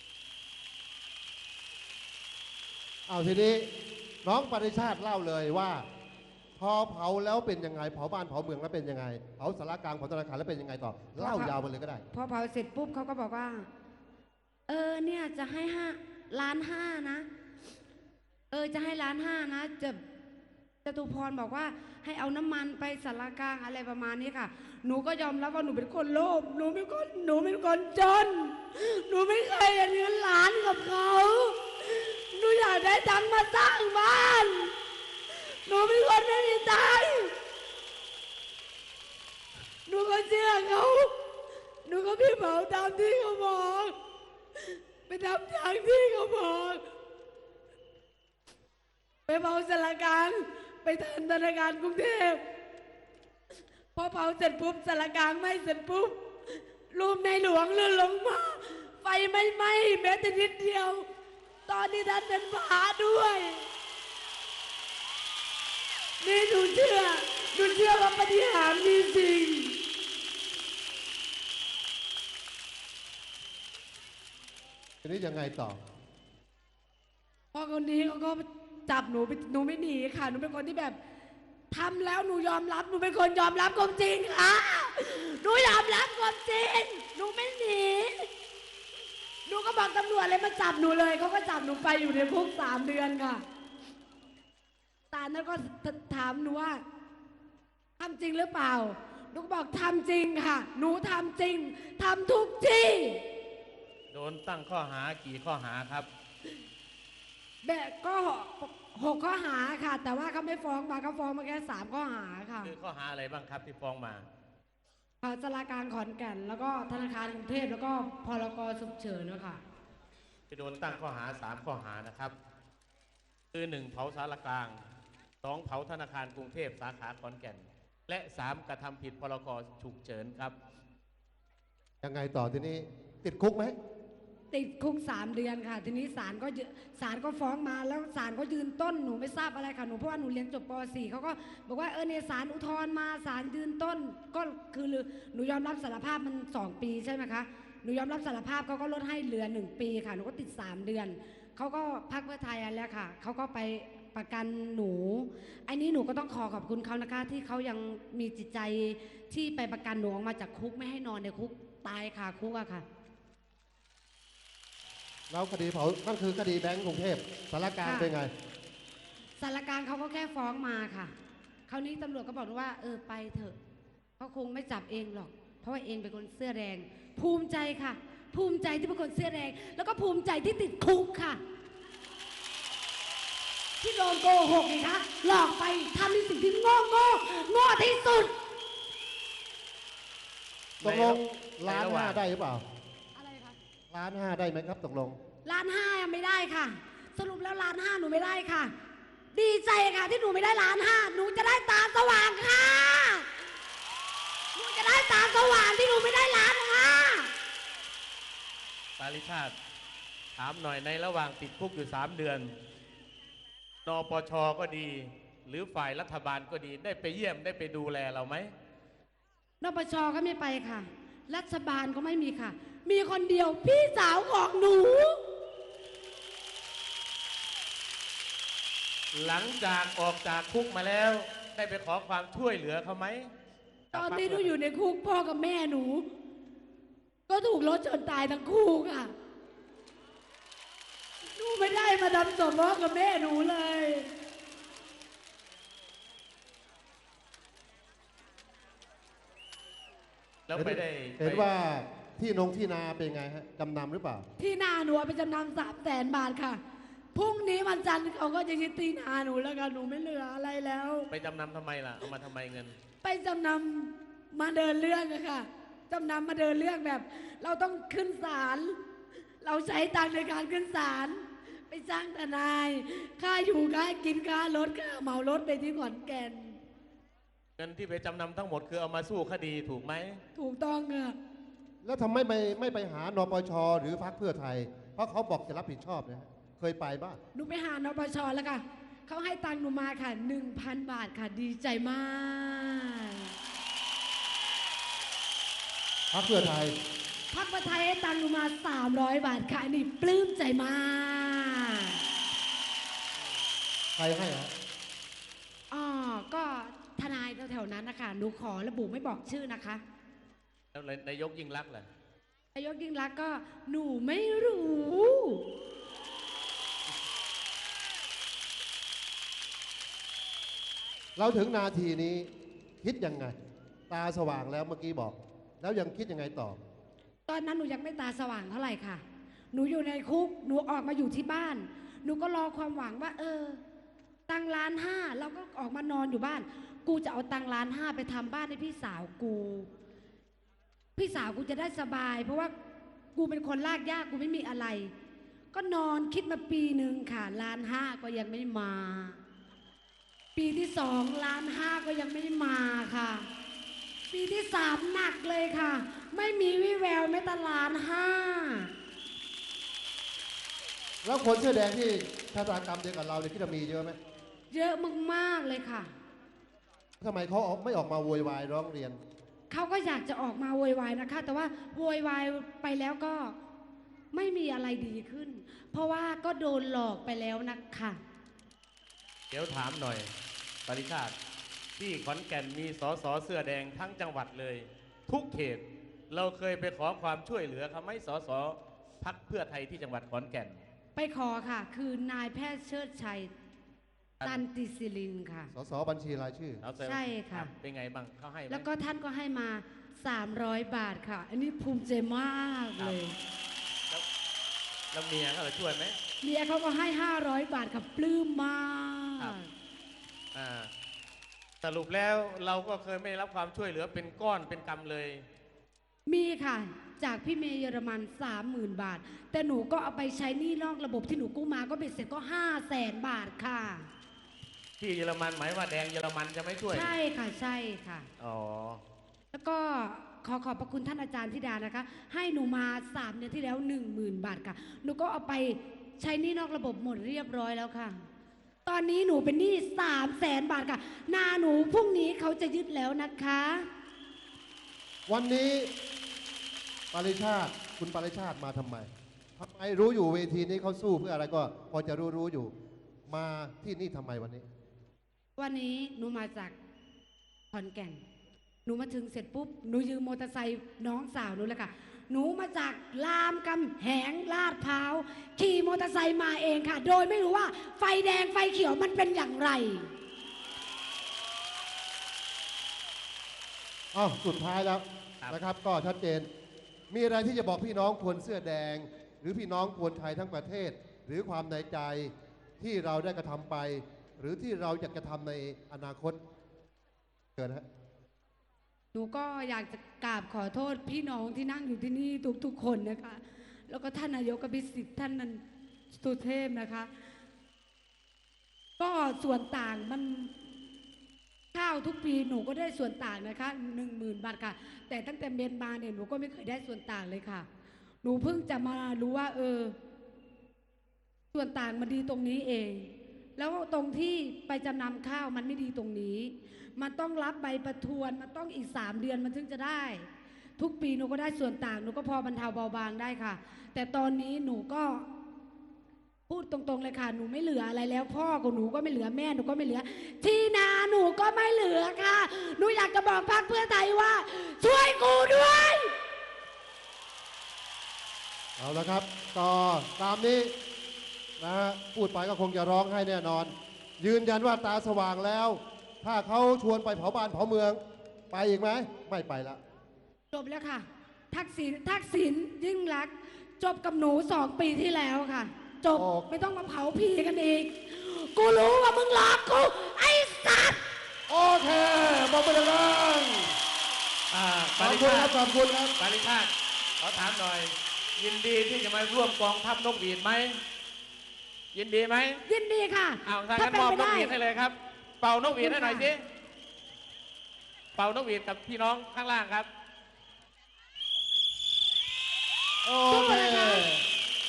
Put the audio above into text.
เอาทีนี้น้องปริชาติเล่าเลยว่า พอเผาแล้วเป็นยังไง เผาบ้านเผาเมืองแล้วเป็นยังไง เผาสารกลางเผาธนาคารแล้วเป็นยังไงต่อเล่ายาวไปเลยก็ได้ พอเผาเสร็จปุ๊บเขาก็บอกว่า เออเนี่ยจะให้ห้าล้านห้านะ เออจะให้ล้านห้านะจะจตุพรบอกว่าให้เอาน้ำมันไปสารกลางอะไรประมาณนี้ค่ะ หนูก็ยอมรับว่าหนูเป็นคนโลภ หนูเป็นคน หนูเป็นคนจน หนูไม่เคยเห็นเงินล้านกับเขา หนูอยากได้ตังค์มาสร้างบ้าน หนูเป็นคนไม่มีตังค์หนูก็เชื่อเขาหนูก็พี่เผาตามที่เขาบอกไปทำอย่างที่เขาบอกไปเผาสารกลางไปทำธนาคารกรุงเทพพอเผาเสร็จปุ๊บสารกลางไหม่เสร็จปุ๊บรูปในหลวงเลื่อนลงมา ไฟไม่ไหม้แม้แต่นิดเดียว อนที่ท่านเป็นพระด้วย นี่หนูเชื่อหนูเชื่อว่าปฏิหารย์มีจริงทีนี้ยังไงต่อ พ่อคนนี้เขาก็จับหนูไปหนูไม่หนีค่ะ หนูเป็นคนที่แบบทำแล้วหนูยอมรับ หนูเป็นคนยอมรับความจริงค่ะ หนูยอมรับความจริง หนูไม่หนี หนูก็บอกตำรวจเลยมาจับหนูเลยเขาก็จับหนูไปอยู่ในคุกสามเดือนค่ะตานั้นก็ถามหนูว่าทำจริงหรือเปล่าหนูก็บอกทำจริงค่ะ หนูทำจริงทำทุกที่ โดนตั้งข้อหากี่ข้อหาครับแบบก็หกข้อหาค่ะ แต่ว่าเขาไม่ฟ้องมาเขาฟ้องมาแค่สามข้อหาค่ะ คือข้อหาอะไรบ้างครับที่ฟ้องมา เอ่อสลากลารขอนแก่น แล้วก็ธนาคารกรุงเทพแล้วก็พรกฉุกเฉินนะคะจะโดนตั้งข้อหาสามข้อหานะครับ คือหนึ่งเผาสารกลางสองเผาธนาคารกรุงเทพสาขาขอนแก่น และสามกระทำผิดพรกฉุกเฉินครับ ยังไงต่อทีนี้ติดคุกไหม ติดคุกสามเดือนค่ะ ทีนี้ศาลก็ศาลก็ฟ้องมาแล้วศาลก็ยืนต้นหนูไม่ทราบอะไรค่ะหนูเพราะว่าหนูเรียนจบป .4 เขาก็บอกว่าเออเนี่ยศาลอุทธรณ์มาศาลยืนต้น ก็คือหนูยอมรับสารภาพมันสองปีใช่ไหมคะหนูยอมรับสารภาพเขาก็ลดให้เหลือหนึ่งปีค่ะหนูก็ติดสามเดือนเขาก็พักเพื่อไทยอันแล้วค่ะเขาก็ไปประกันหนู อันนี้หนูก็ต้องขอขอบคุณเขานะคะ ที่เขายังมีจิตใจที่ไปประกันหนูออกมาจากคุกไม่ให้นอนในคุกตายค่ะคุกอะค่ะ แล้วคดีเผานั่นคือคดีแบงก์กรุงเทพสารกลางค่ะ เป็นไง สารกลารเขาก็แค่ฟ้องมาค่ะ คราวนี้ตำรวจก็บอกว่า เออไปเถอะเขาคงไม่จับเองหรอก เพราะว่าเองเป็นคนเสื้อแดง ภูมิใจค่ะ ภูมิใจที่เป็นคนเสื้อแดง แล้วก็ภูมิใจที่ติดคุกค่ะ ที่โดนโกหกไงคะหลอกไปทำในสิ่งที่โง่โง่โง่ที่สุด ตกลงในระล้านในระหว่าห้าง ได้หรือเปล่าอะไรคะ ล้านห้าได้ไหมครับตกลง ล้านห้ายังไม่ได้ค่ะ สรุปแล้วล้านห้าหนูไม่ได้ค่ะ ดีใจค่ะที่หนูไม่ได้ล้านห้าหนูจะได้ตาสว่างค่ะหนูจะได้ตาสว่างที่หนูไม่ได้ล้านห้าปาริชาติถามหน่อยในระหว่างติดคุกอยู่สามเดือนนปชก็ดี หรือฝ่ายรัฐบาลก็ดีได้ไปเยี่ยมได้ไปดูแลเราไหมนปชก็ไม่ไปค่ะ รัฐบาลก็ไม่มีค่ะ มีคนเดียวพี่สาวของหนู หลังจากออกจากคุกมาแล้ว ได้ไปขอความช่วยเหลือเขาไหมตอนที่หนูอยู่ในคุกพ่อกับแม่หนู ก็ถูกรถชนตายทั้งคู่ค่ะหนูไม่ได้มาดำศพพ่อกับแม่หนูเลยแล้วไปได้เห็นไปว่า ที่นงที่นาเป็นไงฮะจำนำหรือเปล่า ที่นาหนูเอาไปจำนำสามแสนบาทค่ะ พรุ่งนี้วันจันทร์เขาก็จะยึดที่นาหนูแล้วค่ะ หนูไม่เหลืออะไรแล้ว ไปจำนำทำไมล่ะ เอามาทำไมเงิน ไปจำนำมาเดินเรื่องอะค่ะจำนำมาเดินเรื่องแบบ เราต้องขึ้นศาล เราใช้ตังค์ในการขึ้นศาล ไปจ้างทนาย ค่าอยู่ค่ากินค่ารถค่าเหมารถไปที่ขอนแก่น เงินที่ไปจำนำทั้งหมดคือเอามาสู้คดีถูกไหม ถูกต้องอะ แล้วทำไมไม่ไม่ไปหานปชหรือพรรคเพื่อไทย เพราะเขาบอกจะรับผิดชอบนะฮะเคยไปบ้าง หนูไปหานปชแล้วค่ะเขาให้ตังค์หนูมาค่ะ 1,000 บาทค่ะดีใจมาก พรรคเพื่อไทย พักประไทยให้ตังค์หนูมา 300 บาทค่ะอันนี้ปลื้มใจมาก ใครให้ฮะอ๋อก็ทนายแถวๆนั้นนะคะ หนูขอระบุไม่บอกชื่อนะคะ แล้วนายกยิ่งรักษณ์ล่ะนายกยิ่งรักษณ์ก็หนูไม่รู้ เราถึงนาทีนี้คิดยังไง ตาสว่างแล้วเมื่อกี้บอก แล้วยังคิดยังไงต่อ ตอนนั้นหนูยังไม่ตาสว่างเท่าไหร่ค่ะ หนูอยู่ในคุก หนูออกมาอยู่ที่บ้าน หนูก็รอความหวังว่า เออ ตังล้านห้าเราก็ออกมานอนอยู่บ้าน กูจะเอาตังล้านห้าไปทำบ้านให้พี่สาวกู พี่สาวกูจะได้สบาย เพราะว่ากูเป็นคนลากยากกูไม่มีอะไร ก็นอนคิดมาปีหนึ่งค่ะล้านห้าก็ยังไม่มา ปีที่สองล้านห้าก็ยังไม่มาค่ะ ปีที่สามหนักเลยค่ะ ไม่มีวิแววแม้แต่ล้านห้าแล้วคนเสื้อแดงที่ชะตากรรมเดียวกับเราเนี่ยคิดว่ามีเยอะไหมเยอะมากๆเลยค่ะทำไมเขาออกไม่ออกมาโวยวายร้องเรียน เขาก็อยากจะออกมาโวยวายนะคะ แต่ว่าโวยวายไปแล้วก็ไม่มีอะไรดีขึ้น เพราะว่าก็โดนหลอกไปแล้วนะคะเดี๋ยวถามหน่อยปริชาติที่ขอนแก่นมีสอสอเสื้อแดงทั้งจังหวัดเลย ทุกเขตเราเคยไปขอความช่วยเหลือเขาไหม่สอสอพักเพื่อไทยที่จังหวัดขอนแก่น ไปขอค่ะ คือนายแพทย์เชิดชัย ตันติศิลินค่ะ สสบัญชีรายชื่อเอาเสริมใช่ค่ะ รับเป็นไงบ้างเขาให้ไหม แล้วก็ท่านก็ให้มา 300 บาทค่ะ อันนี้ภูมิใจมากเลยแล้วแล้วเมียเขาจะช่วยไหม เมียเขาก็ให้ 500 บาทค่ะปลื้มมาครับกอ่าสรุปแล้วเราก็เคยไม่ได้รับความช่วยเหลือเป็นก้อนเป็นกำเลย มีค่ะ จากพี่เมย์เยอรมัน 30,000 บาท แต่หนูก็เอาไปใช้หนี้นอกระบบที่หนูกู้มาก็เบ็ดเสร็จก็ 5 0 0แสนบาทค่ะ ที่เยอรมันหมายว่าแดงเยอรมันจะไม่ช่วย ใช่ค่ะใช่ค่ะ อ๋อ แล้วก็ขอขอบพระคุณท่านอาจารย์ธิดานะคะ ให้หนูมา3เดือนที่แล้ว10,000บาทค่ะ หนูก็เอาไปใช้หนี้นอกระบบหมดเรียบร้อยแล้วค่ะ ตอนนี้หนูเป็นหนี้3 0 0แสนบาทค่ะนาหนูพรุ่งนี้เขาจะยึดแล้วนะคะ วันนี้ปริชาติ คุณปริชาติมาทำไมทำไมรู้อยู่เวทีนี้เขาสู้เพื่ออะไรก็พอจะรู้รู้อยู่ มาที่นี่ทำไมวันนี้ วันนี้หนูมาจากขอนแก่น หนูมาถึงเสร็จปุ๊บ หนูยืมมอเตอร์ไซค์น้องสาวหนูเลยค่ะ หนูมาจากรามกำแหงลาดพร้าว ขี่มอเตอร์ไซค์มาเองค่ะ โดยไม่รู้ว่าไฟแดงไฟเขียวมันเป็นอย่างไร อ้าวสุดท้ายแล้วครับ นะครับ ก็ชัดเจน มีอะไรที่จะบอกพี่น้องคนเสื้อแดง หรือพี่น้องคนไทยทั้งประเทศ หรือความในใจที่เราได้กระทำไป หรือที่เราอยากจะทำในอนาคตเกิดนะฮะหนูก็อยากจะกราบขอโทษพี่น้องที่นั่งอยู่ที่นี่ทุกๆคนนะคะ แล้วก็ท่านนายกอภิสิทธิ์ท่านนันสุเทพนะคะ ก็ส่วนต่างมันข้าวทุกปีหนูก็ได้ส่วนต่างนะคะหนึ่งหมื่นบาทค่ะ แต่ตั้งแต่เมียนมาเนี่ยหนูก็ไม่เคยได้ส่วนต่างเลยค่ะ หนูเพิ่งจะมารู้ว่า เออ ส่วนต่างมันดีตรงนี้เอง แล้วตรงที่ไปจำนำข้าวมันไม่ดีตรงนี้ มันต้องรับใบประทวนมันต้องอีกสามเดือนมันถึงจะได้ ทุกปีหนูก็ได้ส่วนต่างหนูก็พอบรรเทาเบาบางได้ค่ะ แต่ตอนนี้หนูก็พูดตรงๆเลยค่ะหนูไม่เหลืออะไรแล้ว พ่อของหนูก็ไม่เหลือแม่หนูก็ไม่เหลือ ที่นาหนูก็ไม่เหลือค่ะหนูอยากจะบอกพรรคเพื่อไทยว่า ช่วยกูด้วยเอาละครับก็ตามนี้ นะฮะพูดไปก็คงจะร้องให้แน่นอน ยืนยันว่าตาสว่างแล้ว ถ้าเขาชวนไปเผาบ้านเผาเมือง ไปอีกไหมไม่ไปละ จบแล้วค่ะ ทักษิณทักษิณยิ่งรักษณ์จบกับหนูสองปีที่แล้วค่ะ จบโอ้ ไม่ต้องมาเผาผีกันอีก กูรู้ว่ามึงหลอกกู ไอ้สัตว์ โอเคบอกไปเลยกันอ่าขปอบริคุณชาครับติขอบคุณครับปริชาติขอถามหน่อย ยินดีที่จะมาร่วมกองทัพนกหวีดไหม ยินดีไหมยินดีค่ะเอาถ้าถ้างั้นเป็นมอบไปนกได้หวีดให้เลยครับ เป่านกหวีดให้หน่อยสิเป่านกหวีดกับพี่น้องข้างล่างครับโอเค